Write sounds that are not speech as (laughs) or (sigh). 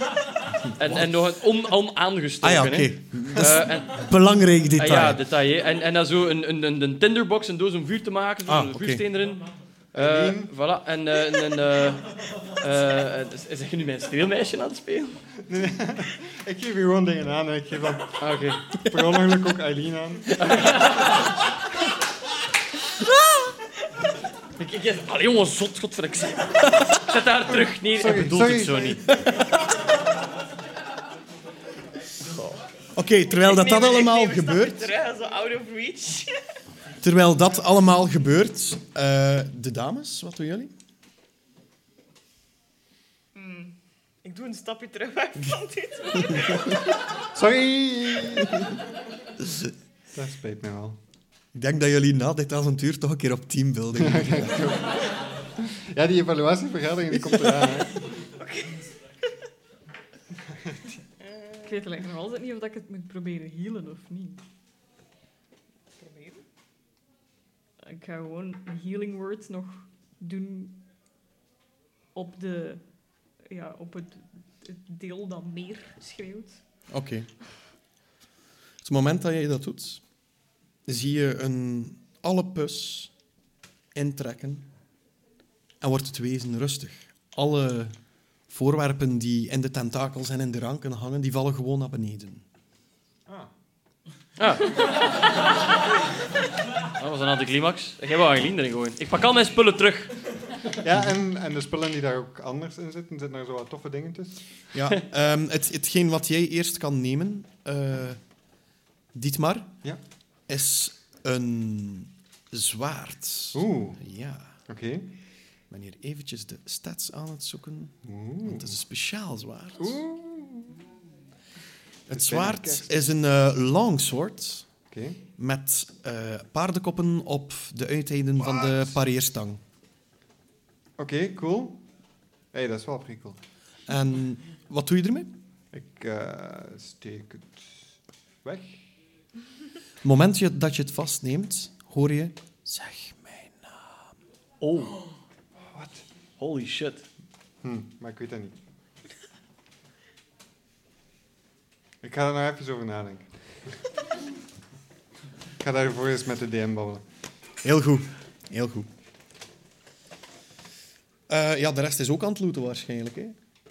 en, en nog een on, Ah onaangestoken. ja, oké. hè. Dat is Eh, en, belangrijk ah detail. ja, detail. hè. En, en dan zo een, een, een, een tinderbox, een doos om vuur te maken, zo Ah, een oké. vuursteen erin. Eh, Eén. voilà, en eh, een... een eh, eh, is- zeg je nu mijn streelmeisje aan het spelen? (laughs) Ik geef je gewoon dingen aan. hè. Ik geef dat Ah, Oké. (laughs) per ongeluk ook Eileen aan. Ik, ik, allee, jongen, zot, godverdomme. Ik zet haar terug neer. Sorry, ik bedoel sorry, het zo sorry. niet. Oké, terwijl dat, Ik neem dat een- ik allemaal neem een stapje gebeurt, terug, zo out of reach. (laughs) terwijl dat allemaal gebeurt, eh, de dames, wat doen jullie? Ik doe een stapje terug (laughs) weg van dit. Sorry! (laughs) Dat spijt me wel. Ik denk dat jullie na dit avontuur toch een keer op teambuilding gaan. Ja, die evaluatievergadering die komt eraan. (laughs) Hè. Ik weet eigenlijk nog altijd niet of ik het moet proberen healen of niet. Proberen? Ik ga gewoon een healing word nog doen op, de, ja, op het, het deel dat meer schreeuwt. Oké. Het moment dat jij dat doet, zie je een alle pus intrekken en wordt het wezen rustig. Alle voorwerpen die in de tentakels en in de ranken hangen, die vallen gewoon naar beneden. Ah. Dat was een anticlimax. Jij wou Angelien erin gooien. Ik pak al mijn spullen terug. Ja, en, en de spullen die daar ook anders in zitten, zitten er zo wat toffe dingen tussen. Ja, ehm, het, hetgeen wat jij eerst kan nemen, eh Dietmar, Ja. is een zwaard. Oeh, Ja, oké. ik ben hier eventjes de stats aan het zoeken. Oeh. Want het is een speciaal zwaard. Oeh. Het is bijna zwaard kerst. is een eh longsword. Oké. Met eh, paardenkoppen op de uiteinden van de pareerstang. Oké, cool. Hé, hey, dat is wel pretty cool. En wat doe je ermee? Ik eh, steek het weg. Het moment je- dat je het vastneemt, hoor je... Zeg mij. Oh, Wat? holy shit. Hm, maar ik weet dat niet. (laughs) Ik ga er nou even over nadenken. ik ga daarvoor eens met de DM babbelen. Heel goed. Heel goed. Eh, ja, de rest is ook aan het looten waarschijnlijk. Hè?